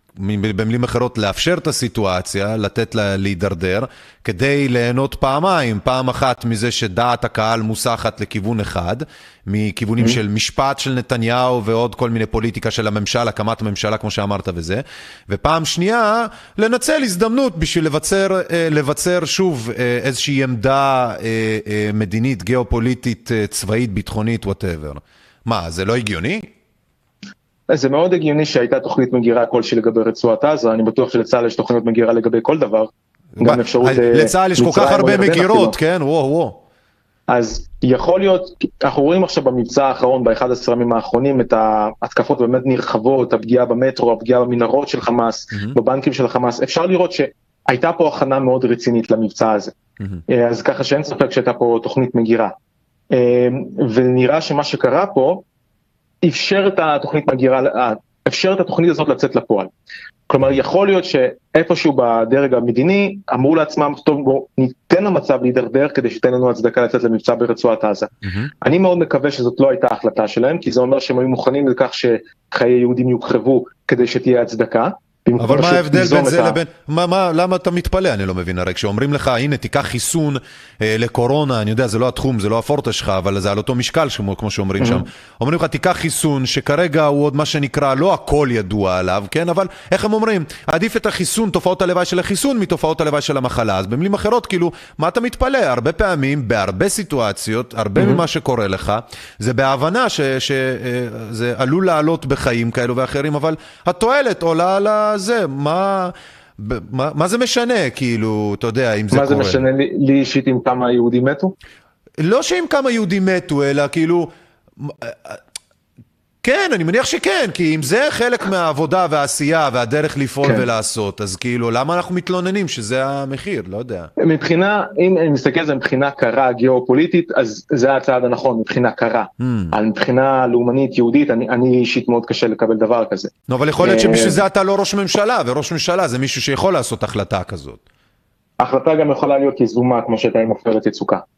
במילים אחרות, לאפשר את הסיטואציה, לתת לה להידרדר, כדי ליהנות פעמיים, פעם אחת מזה שדעת הקהל מוסחת לכיוון אחד, מכיוונים mm-hmm. של משפט של נתניהו ועוד כל מיני פוליטיקה של הממשל, הקמת הממשלה כמו שאמרת וזה, ופעם שנייה, לנצל הזדמנות בשביל לבצר, אה, לבצר שוב אה, איזושהי עמדה אה, מדינית, גיאופוליטית, צבאית, ביטחונית, וואטאבר. מה, זה לא הגיוני? זה מאוד הגיוני שהייתה תוכנית מגירה כלשהי לגבי רצועת עזה, אני בטוח שלצה"ל יש תוכניות מגירה לגבי כל דבר. גם אפשרות... אה, לצה"ל יש כל כך הרבה מגירות, כן, וואו וואו. אז יכול להיות, אנחנו רואים עכשיו במבצע האחרון, ב-11 ימים האחרונים, את ההתקפות באמת נרחבות, הפגיעה במטרו, הפגיעה במנהרות של חמאס, mm-hmm. בבנקים של החמאס, אפשר לראות שהייתה פה הכנה מאוד רצינית למבצע הזה. Mm-hmm. אז ככה שאין ספק שהייתה פה תוכנית מגירה. אה, ונראה שמה שקרה פה, אפשר את התוכנית מגירה, אה, אפשר את התוכנית הזאת לצאת לפועל. כלומר, יכול להיות שאיפשהו בדרג המדיני אמרו לעצמם, טוב, בואו ניתן למצב להידרדר כדי שתיתן לנו הצדקה לצאת למבצע ברצועת עזה. Mm-hmm. אני מאוד מקווה שזאת לא הייתה החלטה שלהם, כי זה אומר שהם היו מוכנים לכך שחיי יהודים יוקרבו כדי שתהיה הצדקה. אבל מה ההבדל בין זה ה... לבין, מה, מה, למה אתה מתפלא? אני לא מבין, הרי כשאומרים לך, הנה, תיקח חיסון אה, לקורונה, אני יודע, זה לא התחום, זה לא הפורטה שלך, אבל זה על אותו משקל, כמו, כמו שאומרים mm-hmm. שם. אומרים לך, תיקח חיסון, שכרגע הוא עוד מה שנקרא, לא הכל ידוע עליו, כן? אבל איך הם אומרים? עדיף את החיסון, תופעות הלוואי של החיסון, מתופעות הלוואי של המחלה. אז במילים אחרות, כאילו, מה אתה מתפלא? הרבה פעמים, בהרבה סיטואציות, הרבה mm-hmm. ממה שקורה לך, זה בהבנה שזה אה, עלול לעלות בחיים כאלו ואחרים, אבל התועלת עולה על זה, מה... מה, מה זה משנה, כאילו, אתה יודע, אם זה קורה? מה זה משנה לי, לי אישית עם כמה יהודים מתו? לא שעם כמה יהודים מתו, אלא כאילו, כן, אני מניח שכן, כי אם זה חלק מהעבודה והעשייה והדרך לפעול כן. ולעשות, אז כאילו, למה אנחנו מתלוננים שזה המחיר? לא יודע. מבחינה, אם אני מסתכל על זה מבחינה קרה גיאופוליטית, אז זה הצעד הנכון, מבחינה קרה. Mm. על מבחינה לאומנית יהודית, אני, אני אישית מאוד קשה לקבל דבר כזה. נו, אבל יכול להיות שבשביל זה אתה לא ראש ממשלה, וראש ממשלה זה מישהו שיכול לעשות החלטה כזאת. החלטה גם יכולה להיות יזומה, כמו שהייתה עם עופרת יצוקה.